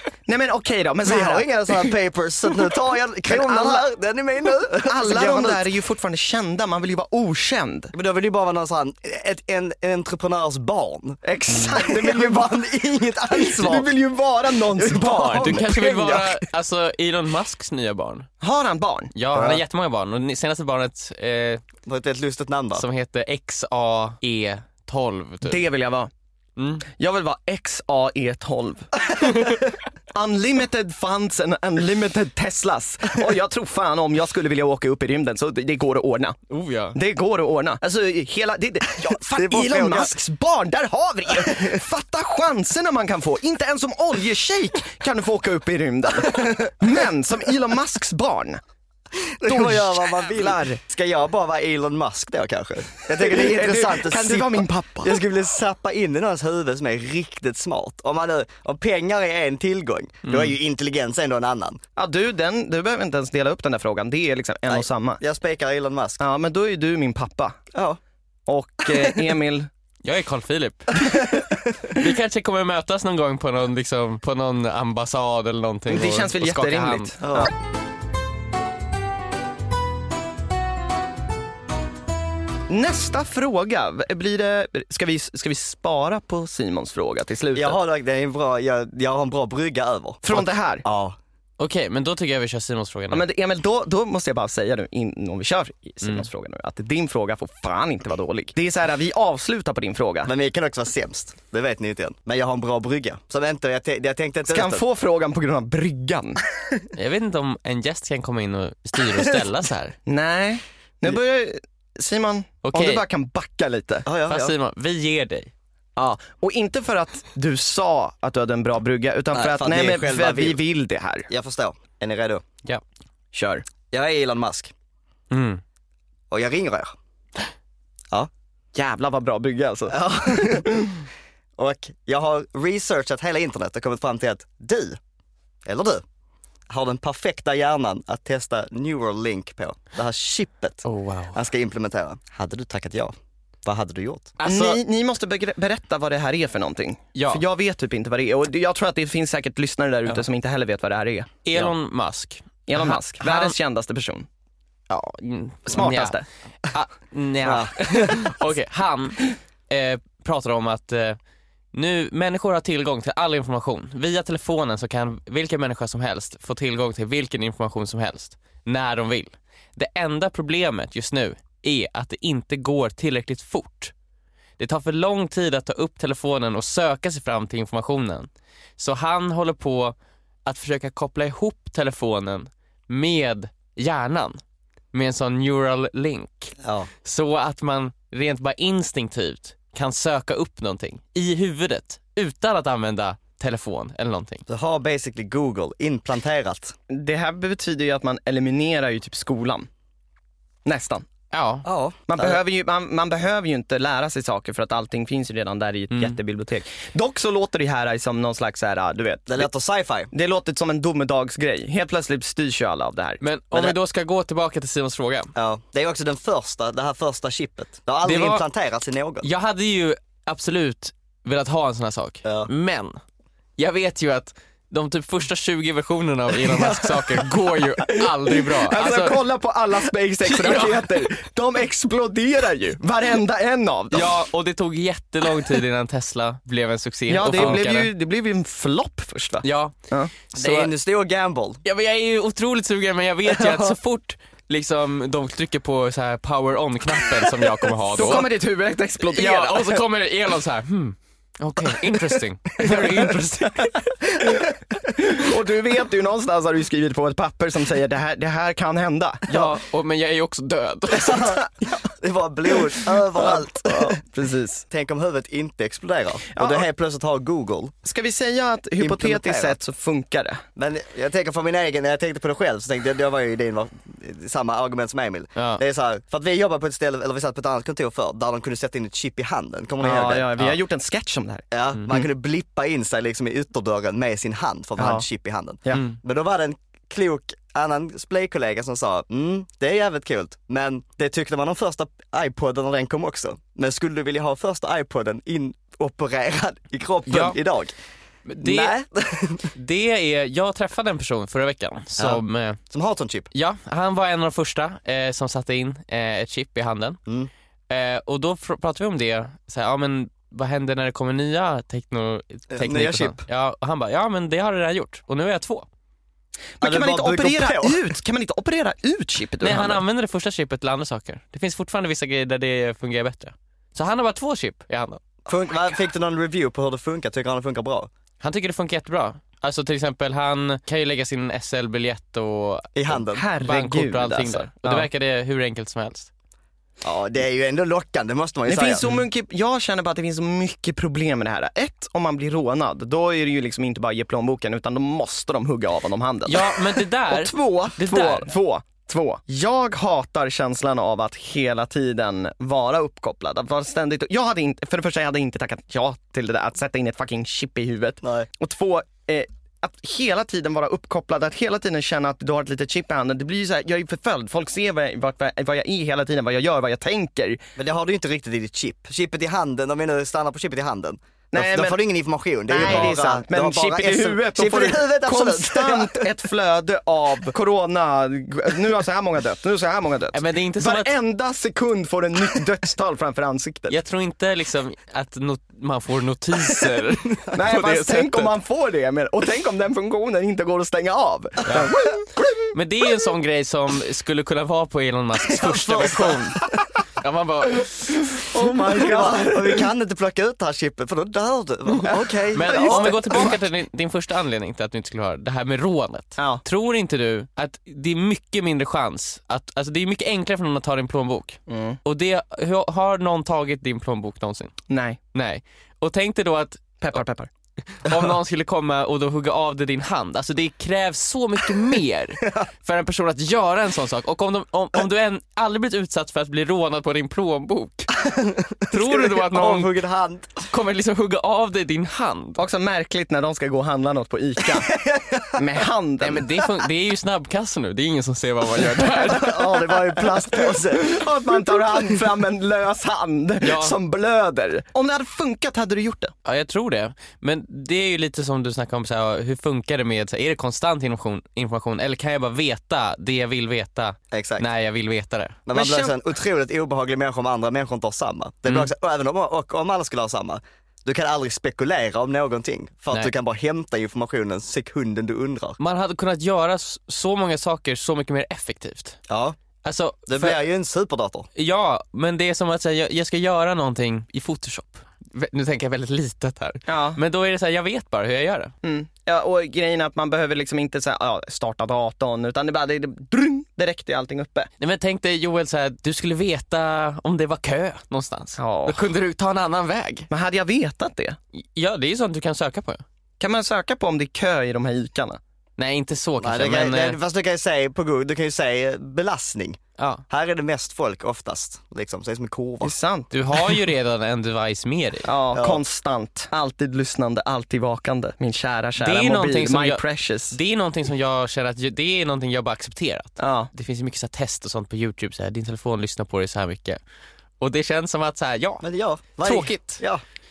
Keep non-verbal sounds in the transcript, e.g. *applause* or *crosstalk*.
Nej men okej då, men så Vi här. har inga sådana papers så nu *laughs* tar jag kronan alla- här, den är min nu. Så *laughs* Alla går de man ut. där är ju fortfarande kända, man vill ju vara okänd. Men då vill det ju bara vara någon sån, ett, en, en entreprenörs barn. Exakt, Det vill ju bara *laughs* inget Du ansvar. vill ju vara någons barn. Du kanske vill vara Pengar. alltså, Elon Musks nya barn? Har han barn? Ja, han har jättemånga barn och ni- senaste barnet eh, Det var ett väldigt lustigt namn va? som heter XAE12 typ. Det vill jag vara. Mm. Jag vill vara XAE12. *laughs* unlimited funds and unlimited Teslas. Och jag tror fan om jag skulle vilja åka upp i rymden så det, det går att ordna. Oh ja. Det går att ordna. Alltså hela, det, det, ja, *laughs* fan, Det är bara Elon fråga. Musks barn, där har vi *laughs* det! Fatta chanserna man kan få. Inte ens som oljeshejk kan du få åka upp i rymden. *laughs* Men som Elon Musks barn, Då Då gör man vad man jävlar. vill. Ska jag bara vara Elon Musk då kanske? Jag *laughs* tänker det är intressant att Kan du sippa- vara min pappa? Jag skulle vilja sappa in i någons huvud som är riktigt smart. Om, man nu, om pengar är en tillgång, då Mm. är ju intelligens ändå en annan. Ja, du, den, du behöver inte ens dela upp den där frågan, det är liksom en och samma. Jag spikar Elon Musk. Ja, men då är ju du min pappa. Ja. Och *laughs* eh, Emil, Jag är Carl *laughs* Philip. Vi kanske kommer mötas någon gång på någon, liksom, på någon ambassad eller någonting. det och- känns väl och skaka jätterimligt. hand. Ja. Nästa fråga, blir det, ska, vi, ska vi spara på Simons fråga till slutet? Jag, har, dock- det är en bra, jag, jag har en bra brygga över. Från det här? Ja. Okej, men då tycker jag vi kör Simons fråga nu. Ja, men det- Emil, då, då måste jag bara säga nu innan vi kör Simons Mm. fråga nu, att din fråga får fan inte vara dålig. Det är så här, vi avslutar på din fråga. Men vi kan också vara sämst. Det vet ni inte än. Men jag har en bra brygga. Som inte, jag, te- jag tänkte inte Ska han ut den. få frågan på grund av *laughs* bryggan? Jag vet inte om en gäst kan komma in och styra och ställa så *laughs* här. Nej, nu börjar Simon, om Okej. du bara kan backa lite. Ja, ja, Fast ja. Simon, vi ger dig. Ja, och inte för att du sa att du hade en bra brygga utan Nej, för att, för att nej ni men själva för att vi vill. vill det här. jag förstår. Är ni redo? Ja. Kör. Jag är Elon Musk Mm. och jag ringer er. Jävlar vad bra brygga alltså. Ja. och jag har researchat hela internet och kommit fram till att du, eller du, har den perfekta hjärnan att testa Neuralink på. Det här chippet Oh, wow. Alltså, han ska implementera. Hade du tackat ja, vad hade du gjort? Alltså, ni, ni måste begre- berätta vad det här är för någonting. Ja. För jag vet typ inte vad det är och jag tror att det finns säkert lyssnare där ute som inte heller vet vad det här är. Elon Musk. Elon Han- Musk, världens kändaste person. Ja, mm, Smartaste. *laughs* nja. Ah, nja. Okej, han eh, pratar om att eh, Nu, människor har tillgång till all information. Via telefonen så kan vilken människa som helst få tillgång till vilken information som helst, när de vill. Det enda problemet just nu är att det inte går tillräckligt fort. Det tar för lång tid att ta upp telefonen och söka sig fram till informationen. Så han håller på att försöka koppla ihop telefonen med hjärnan, med en sån neural link Ja. så att man rent bara instinktivt kan söka upp någonting i huvudet utan att använda telefon eller någonting. Du har basically Google implanterat. Det här betyder ju att man eliminerar ju typ skolan. Nästan. Ja, Ja. Man, behöver ju, man, man behöver ju inte lära sig saker för att allting finns ju redan där i ett jättebibliotek. Dock så låter det här som någon slags, så här, du vet, Det låter sci-fi. det låter som en domedagsgrej. Helt plötsligt styrs ju alla av det här. men om vi då ska gå tillbaka till Simons fråga. Ja. Det är också den första, det här första chippet. Det har aldrig Det var- implanterats i någon. Jag hade ju absolut velat ha en sån här sak, Ja. men jag vet ju att de typ första 20 versionerna av Elon *laughs* Musk saker går ju aldrig bra. Alltså, Alltså, kolla på alla *laughs* SpaceX-raketer. De exploderar ju, varenda en av dem. ja, och det tog jättelång tid innan Tesla blev en succé Ja, och det funkade. blev, ju, det blev ju en flopp först va? Ja, Det är en stor gamble. Ja men jag är ju otroligt sugen men jag vet ju att så fort liksom de trycker på så här power on knappen som jag kommer ha då. Då kommer ditt huvud att explodera. ja, och så kommer Elon så här hmm. Okej, interesting. Very interesting. Och du vet ju någonstans har du skrivit på ett papper som säger det här, det här kan hända. Ja, och, men jag är ju också död. Det var *laughs* blod överallt. Precis. Tänk om huvudet inte exploderar Ja. och du helt plötsligt har Google. Ska vi säga att hypotetiskt Implementera. sett så funkar det? Men jag tänker för min egen, när jag tänkte på det själv så tänkte jag, det var ju din, var, samma argument som Emil. Ja. Det är så här, för att vi jobbar på ett ställe, eller vi satt på ett annat kontor förr, där de kunde sätta in ett chip i handen. Kommer ni ihåg Ja, det? ja, Mm. vi har gjort en sketch om det här. Ja, man kunde blippa in sig liksom i ytterdörren med sin hand för att man Ja. hade chip i handen. Ja. Men då var det en klok annan playkollega som sa, mm, det är jävligt kul men det tyckte man om första iPoden när den kom också. Men skulle du vilja ha första iPoden inopererad i kroppen Ja. idag? *laughs* Det, Nej, *laughs* det är, jag träffade en person förra veckan som, ja, som har ett sånt chip. ja han var en av de första eh, som satte in eh, ett chip i handen. Mm. Eh, och då fr- pratade vi om det, så här, ja men vad händer när det kommer nya tekno, teknik? nya och sånt? chip. Ja, och han bara, ja men det har det redan gjort och nu är jag två. Men det kan man, inte bara dyker operera på. ut? kan man inte operera ut chippet ur Nej, han handen? använder det första chipet till andra saker. Det finns fortfarande vissa grejer där det fungerar bättre. Så han har bara två chip i handen. Fun- vad- Fick du någon review på hur det funkar? Tycker han det funkar bra? Han tycker det funkar jättebra. Alltså till exempel, han kan ju lägga sin SL-biljett och I handen? bankkort Herregud och allting alltså. där. Och ja. det verkade hur enkelt som helst. Ja, det är ju ändå lockande måste man ju Det säga. finns så Mm. mycket, jag känner bara att det finns så mycket problem med det här. Ett, om man blir rånad, då är det ju liksom inte bara att ge plånboken utan då måste de hugga av honom handen. Ja, men det där... *laughs* Och två, Det två, där. två, två. Jag hatar känslan av att hela tiden vara uppkopplad. Att vara ständigt, jag hade inte, för det första jag hade inte tackat ja till det där, att sätta in ett fucking chip i huvudet. Nej. Och två, eh, att hela tiden vara uppkopplad, att hela tiden känna att du har ett litet chip i handen. Det blir ju så här, jag är ju förföljd, folk ser vad jag, vart- vad jag är hela tiden, vad jag gör, vad jag tänker. Men det har du ju inte riktigt i ditt chip. Chippet i handen, om vi nu stannar på chippet i handen. Nej, Nej, då, men- får du ingen information. Det är Nej ju bara, det är sant, du men har bara chippet i SM huvudet, då Chippet får i huvudet, du absolut. *laughs* konstant ett flöde av corona, nu har så här många dött, nu har så här många dött. Ja, men det är inte som att... Varenda sekund får du en nytt dödstal framför ansiktet. Jag tror inte liksom att not- man får *laughs* notiser Nej på det fast tänk om sättet. man får det, men, och tänk om den funktionen inte går att stänga av. Men det är ju en sån grej som skulle kunna vara på Elon Musks första version. Ja, man *laughs* bara, Oh my Ja, och vi kan inte plocka ut det här chippet för då dör du. *laughs* Okej. men Ja. om vi går tillbaka till din, din första anledning till att du inte skulle höra det här med rånet. Ja. Tror inte du att det är mycket mindre chans, att, alltså det är mycket enklare för någon att ta din plånbok. Mm. Och det, hur- har någon tagit din plånbok någonsin? Nej, Nej. Och tänk dig då att peppar peppar. om någon skulle komma och då hugga av dig din hand, alltså det krävs så *laughs* mycket mer för en person att göra en sån sak. Och om, de, om, om du än aldrig blivit utsatt för att bli rånad på din *laughs* plånbok, tror du då att någon Avhuggen hand. kommer liksom hugga av dig din hand? Också märkligt när de ska gå och handla något på ICA. *laughs* Med handen. Nej men det, fun- det är ju snabbkassa nu, det är ingen som ser vad man gör där. Ja, det var ju en plastpåse. Och att man tar hand fram en lös hand Ja. som blöder. Om det hade funkat hade du gjort det. Ja jag tror det. Men det är ju lite som du snackade om, så här, hur funkar det med, så här, är det konstant information, information eller kan jag bara veta det jag vill veta Exakt. när jag vill veta det? Men Men man blir känn- Mm. också en otroligt obehaglig människa om andra människor inte har samma. Det blir också, och även om, och om alla skulle ha samma, Du kan aldrig spekulera om någonting för att Nej. du kan bara hämta informationen sekunden du undrar. Man hade kunnat göra s- så många saker så mycket mer effektivt. Ja, Alltså, det för- blir ju en superdator. Ja, men det är som att säga, jag, jag ska göra någonting i Photoshop. Vä- Nu tänker jag väldigt litet här. Ja. Men då är det så här, jag vet bara hur jag gör det. Mm. Ja, och grejen är att man behöver liksom inte så här, ja, starta datorn utan det bara, det, det, drung, direkt är allting uppe. Nej, men tänk dig Joel, så här, du skulle veta om det var kö någonstans. Ja. Då kunde du ta en annan väg. Men hade jag vetat det? Ja, det är ju sånt du kan söka på. Kan man söka på om det är kö i de här ikarna? Nej, inte så Nej, kanske, det kan, men... det, eh, fast du kan ju säga på Google, du kan ju säga belastning. ja. Här är det mest folk oftast, liksom. Så det är som en Det kurva. är sant. Du har ju redan en device med dig. Ja, Ja. konstant. Alltid lyssnande, alltid vakande. Min kära, kära Det är någonting mobil, som my jag- precious. Det är någonting som jag känner att, ju- det är någonting jag bara accepterat. Ja. Det finns ju mycket så här test och sånt på YouTube, så här, din telefon lyssnar på dig så här mycket. Och det känns som att så här, ja, Men ja, vad är- tråkigt. Ja,